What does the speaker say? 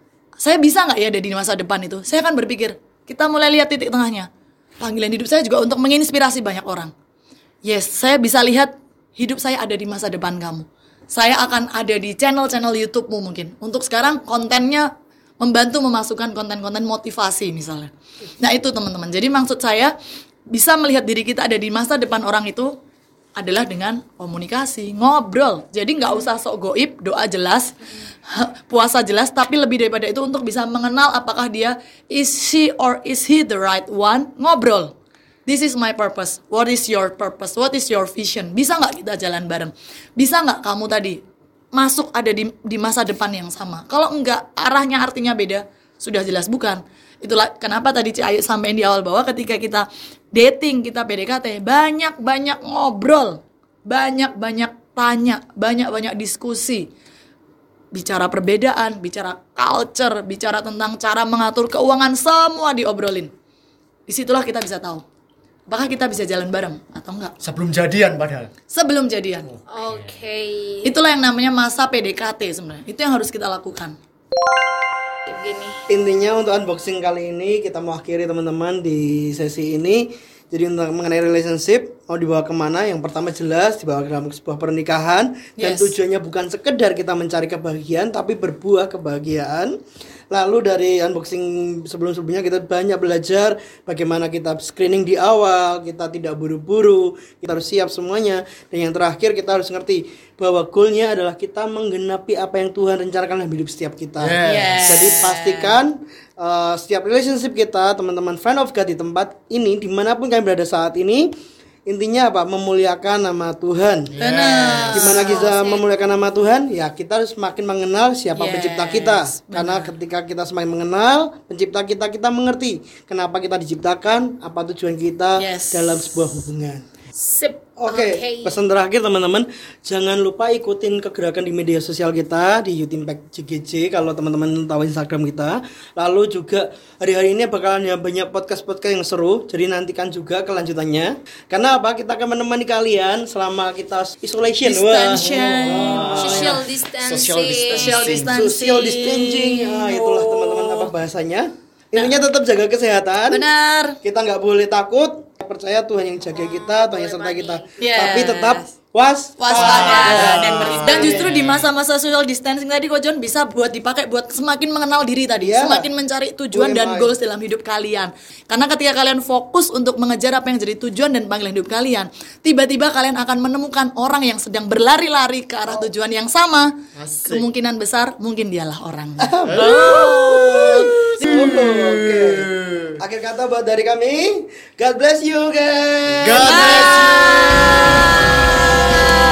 saya bisa nggak ya ada di masa depan itu? Saya akan berpikir kita mulai lihat titik tengahnya. Panggilan hidup saya juga untuk menginspirasi banyak orang. Yes, saya bisa lihat hidup saya ada di masa depan kamu. Saya akan ada di channel-channel YouTube-mu mungkin. Untuk sekarang kontennya membantu memasukkan konten-konten motivasi misalnya. Nah itu teman-teman. Jadi maksud saya bisa melihat diri kita ada di masa depan orang itu adalah dengan komunikasi, ngobrol. Jadi nggak usah sok goib, doa jelas, puasa jelas, tapi lebih daripada itu untuk bisa mengenal apakah dia is she or is he the right one, ngobrol. This is my purpose. What is your purpose? What is your vision? Bisa nggak kita jalan bareng? Bisa nggak kamu tadi masuk ada di, di masa depan yang sama? Kalau enggak, arahnya artinya beda. Sudah jelas bukan. Itulah kenapa tadi Ayu sampein di awal bahwa ketika kita dating, kita PDKT, banyak-banyak ngobrol, banyak-banyak tanya, banyak-banyak diskusi. Bicara perbedaan, bicara culture, bicara tentang cara mengatur keuangan, semua diobrolin. Di situlah kita bisa tahu apakah kita bisa jalan bareng atau enggak Sebelum jadian padahal. sebelum jadian. Oke. Itulah yang namanya masa PDKT sebenarnya. Itu yang harus kita lakukan. Gini. Intinya untuk unboxing kali ini kita mau akhiri teman-teman di sesi ini. Jadi untuk mengenai relationship mau dibawa ke mana? Yang pertama jelas dibawa ke dalam sebuah pernikahan dan Yes. tujuannya bukan sekedar kita mencari kebahagiaan tapi berbuah kebahagiaan. Lalu dari unboxing sebelum-sebelumnya kita banyak belajar bagaimana kita screening di awal, kita tidak buru-buru, kita harus siap semuanya. Dan yang terakhir kita harus ngerti bahwa goalnya adalah kita menggenapi apa yang Tuhan rencanakan dalam hidup setiap kita. Yes. Jadi pastikan uh, setiap relationship kita, teman-teman friend of God di tempat ini, di mana pun kalian berada saat ini, intinya apa? Memuliakan nama Tuhan. Benar. Gimana kita memuliakan nama Tuhan? Ya kita harus semakin mengenal siapa Yes, pencipta kita. Karena ketika kita semakin mengenal pencipta kita, kita mengerti kenapa kita diciptakan, apa tujuan kita Yes. dalam sebuah hubungan. Sip. Oke, pesan terakhir teman-teman, jangan lupa ikutin kegerakan di media sosial kita di Youth JGJ kalau teman-teman tahu Instagram kita. Lalu juga hari-hari ini bakalan ada banyak podcast-podcast yang seru, jadi nantikan juga kelanjutannya. Karena apa? Kita akan menemani kalian selama kita isolation. Wah. Distancing. Social distancing. Social distancing. Social distancing. Social distancing. Ya, itulah teman-teman apa bahasanya. Intinya tetap jaga kesehatan. Benar. Kita nggak boleh takut. Percaya Tuhan yang jaga kita, Tuhan yang sertai kita. Yes. Tapi tetap was waspada dan dan justru di masa-masa social distancing tadi kok John bisa buat dipakai buat semakin mengenal diri tadi Iya. semakin mencari tujuan dan goals dalam hidup kalian karena ketika kalian fokus untuk mengejar apa yang jadi tujuan dan panggilan hidup kalian tiba-tiba kalian akan menemukan orang yang sedang berlari-lari ke arah tujuan yang sama kemungkinan besar mungkin dialah orangnya Oke. Akhir kata buat dari kami. God bless you guys. God bless you.